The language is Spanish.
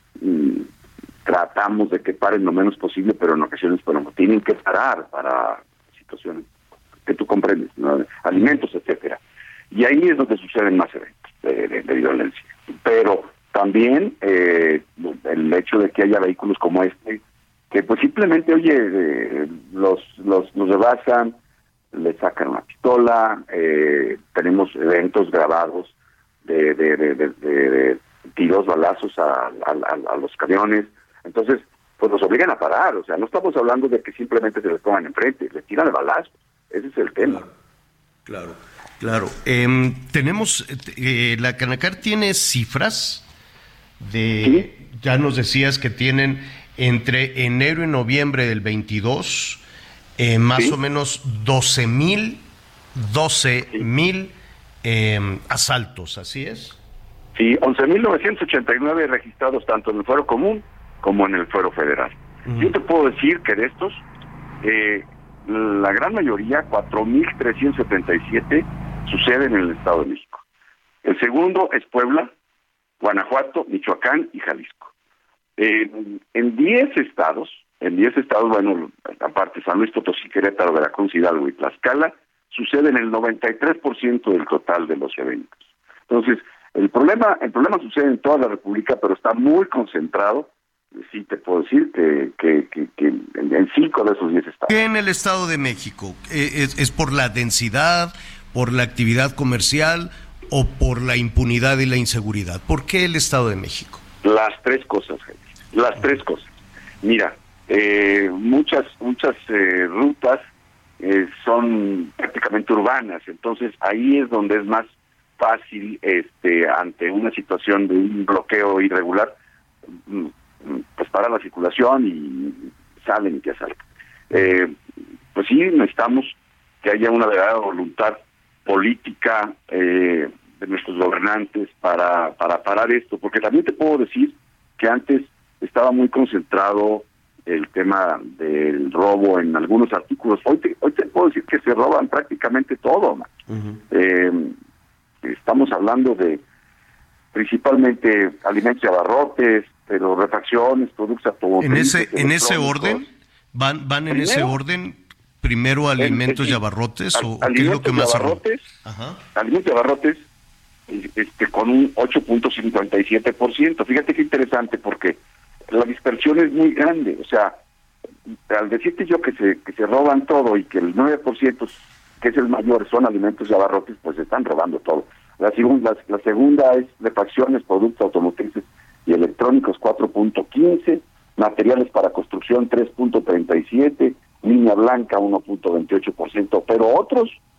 mm, tratamos de que paren lo menos posible, pero en ocasiones bueno, tienen que parar para situaciones que tú comprendes, alimentos, etcétera. Y ahí es donde suceden más eventos de, violencia. Pero también eh, el hecho de que haya vehículos como este, que pues simplemente, oye, eh, los, los, los rebasan, le sacan una pistola, eh, tenemos eventos grabados de, de, de, de- tiros, balazos a, a- los camiones. Entonces, pues los obligan a parar. O sea, no estamos hablando de que simplemente se les pongan enfrente, les tiran el balazo. Ese es el tema. Claro. Em, tenemos, eh, la Canacar tiene cifras de, ya nos decías que tienen entre enero y noviembre del 22, eh, más Sí. o menos 12 mil, 12 mil em, asaltos, ¿así es? Sí, 11.989 registrados tanto en el fuero común como en el fuero federal. Yo te puedo decir que de estos, eh, la gran mayoría, 4.377, suceden en el Estado de México. El segundo es Puebla, Guanajuato, Michoacán y Jalisco. Eh, en 10 estados, en 10 estados, bueno, aparte San Luis Potosí, Querétaro, Veracruz, Hidalgo y Tlaxcala, suceden el 93% del total de los eventos. Entonces, el problema, el problema sucede en toda la República, pero está muy concentrado, sí te puedo decir, que, que, que, que en, en cinco de esos 10 estados. ¿Qué en el Estado de México? Eh, ¿Es, es por la densidad, por la actividad comercial o por la impunidad y la inseguridad? ¿Por qué el Estado de México? Las tres cosas, Jaime. Las tres cosas. Mira, eh, muchas muchas eh, rutas eh, son prácticamente urbanas, entonces ahí es donde es más fácil, este, ante una situación de un bloqueo irregular, mm, mm, pues para la circulación y salen y te asaltan. Eh, pues sí, necesitamos que haya una verdadera voluntad política eh, de nuestros gobernantes para, para parar esto, porque también te puedo decir que antes estaba muy concentrado el tema del robo en algunos artículos. Hoy te, hoy te puedo decir que se roban prácticamente todo. Eh, estamos hablando de principalmente alimentos y abarrotes, pero refacciones, productos En automotrices. ese, en ese orden, van, van en Primero, ese orden, primero alimentos y abarrotes o, qué es lo que alimentos y más roba? abarrotes, alimentos y abarrotes este, con un 8.57%. Fíjate qué interesante porque la dispersión es muy grande. O sea, al decirte yo que se, que se roban todo y que el 9%, que es el mayor, son alimentos y abarrotes, pues se están robando todo. La segunda, la, la segunda es refacciones, productos automotrices y electrónicos 4.15, materiales para construcción 3.37, línea blanca 1.28%, pero otros,